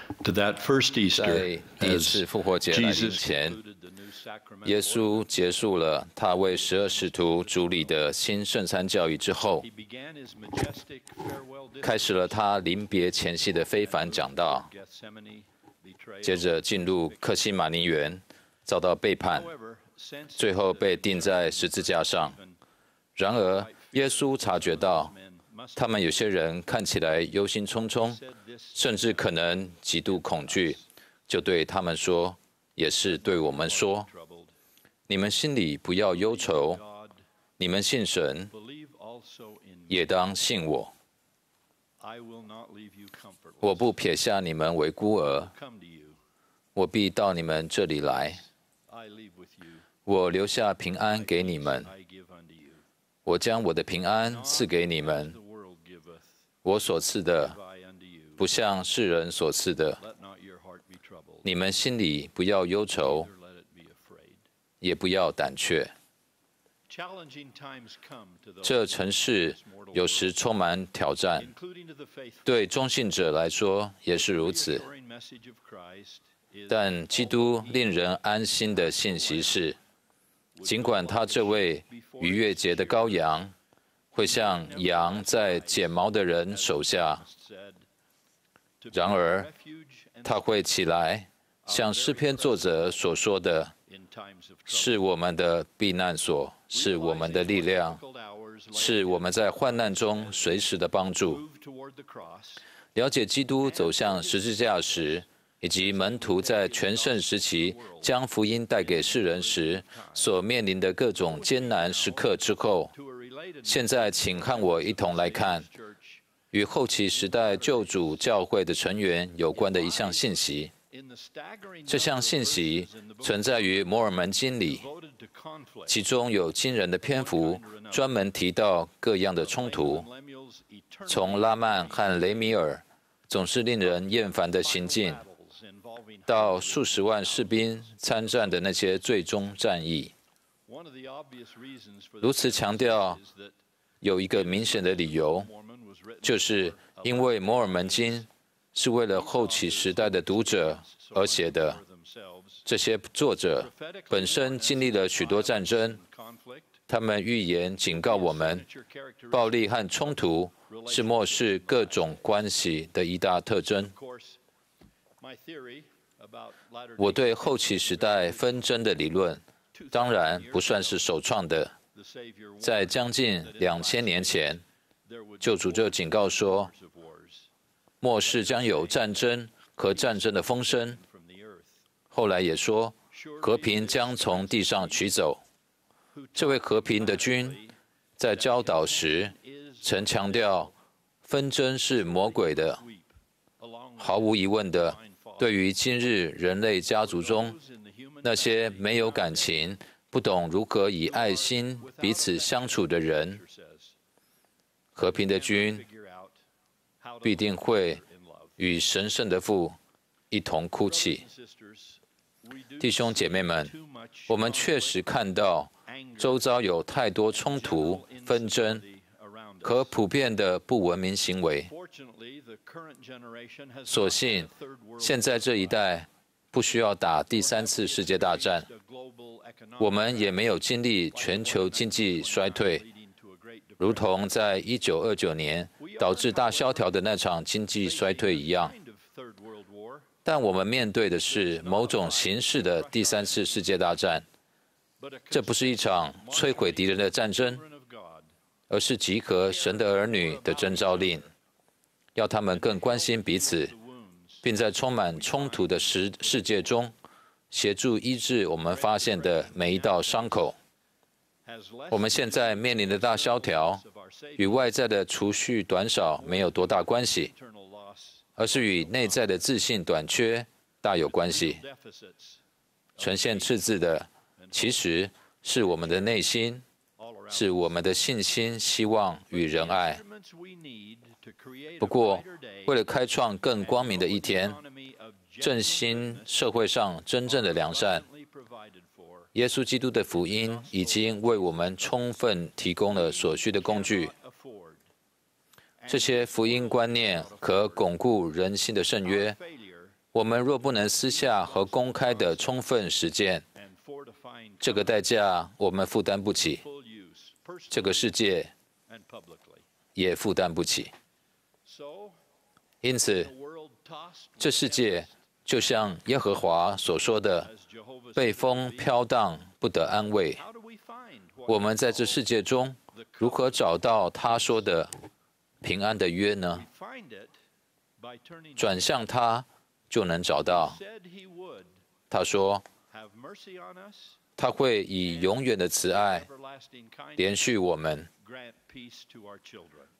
to that first Easter, 第一 as 次复活节来临 Jesus 前，concluded the new sacramental 耶稣结束了他为十二使徒主理的新圣餐教育之后开始了他临别前夕的非凡讲道，接着进入克西马尼园，遭到背叛，最后被钉在十字架上。然而，耶稣察觉到，他们有些人看起来忧心忡忡甚至可能极度恐惧就对他们说也是对我们说你们心里不要忧愁你们信神也当信我。我不撇下你们为孤儿我必到你们这里来。我留下平安给你们。我将我的平安赐给你们。我所赐的不像世人所赐的。你们心里不要忧愁也不要胆怯。这城市有时充满挑战对忠信者来说也是如此。但基督令人安心的信息是尽管他这位逾越节的羔羊会像羊在剪毛的人手下然而他会起来，像诗篇作者所说的，是我们的避难所，是我们的力量，是我们在患难中随时的帮助。了解基督走向十字架时，以及门徒在全盛时期将福音带给世人时所面临的各种艰难时刻之后，现在请和我一同来看与后期时代旧主教会的成员有关的一项信息。这项信息存在于摩尔门经里其中有惊人的篇幅专门提到各样的冲突从拉曼和雷米尔总是令人厌烦的行径到数十万士兵参战的那些最终战役。如此强调有一个明显的理由就是因为摩尔门经是为了后起时代的读者而写的。这些作者本身经历了许多战争他们预言警告我们暴力和冲突是漠视各种关系的一大特征。我对后起时代纷争的理论当然不算是首创的在将近两千年前旧主就警告说末世将有战争和战争的风声。后来也说和平将从地上取走。这位和平的君在教导时曾强调纷争是魔鬼的毫无疑问的。对于今日人类家族中那些没有感情不懂如何以爱心彼此相处的人和平的君必定会与神圣的父一同哭泣。弟兄姐妹们我们确实看到周遭有太多冲突纷争和普遍的不文明行为。所幸现在这一代不需要打第三次世界大战，我们也没有经历全球经济衰退，如同在一九二九年导致大萧条的那场经济衰退一样。但我们面对的是某种形式的第三次世界大战，这不是一场摧毁敌人的战争，而是集合神的儿女的征召令，要他们更关心彼此，并在充满冲突的世世界中，协助医治我们发现的每一道伤口。我们现在面临的大萧条，与外在的储蓄短少没有多大关系，而是与内在的自信短缺大有关系。呈现赤字的，其实是我们的内心，是我们的信心、希望与仁爱。不过为了开创更光明的一天振兴社会上真正的良善耶稣基督的福音已经为我们充分提供了所需的工具。这些福音观念可巩固人心的圣约。我们若不能私下和公开的充分实践，这个代价我们负担不起，这个世界也负担不起。因此，这世界就像耶和华所说的，被风飘荡，不得安慰。我们在这世界中如何找到他说的平安的约呢？转向他就能找到。他说，他会以永远的慈爱连续我们，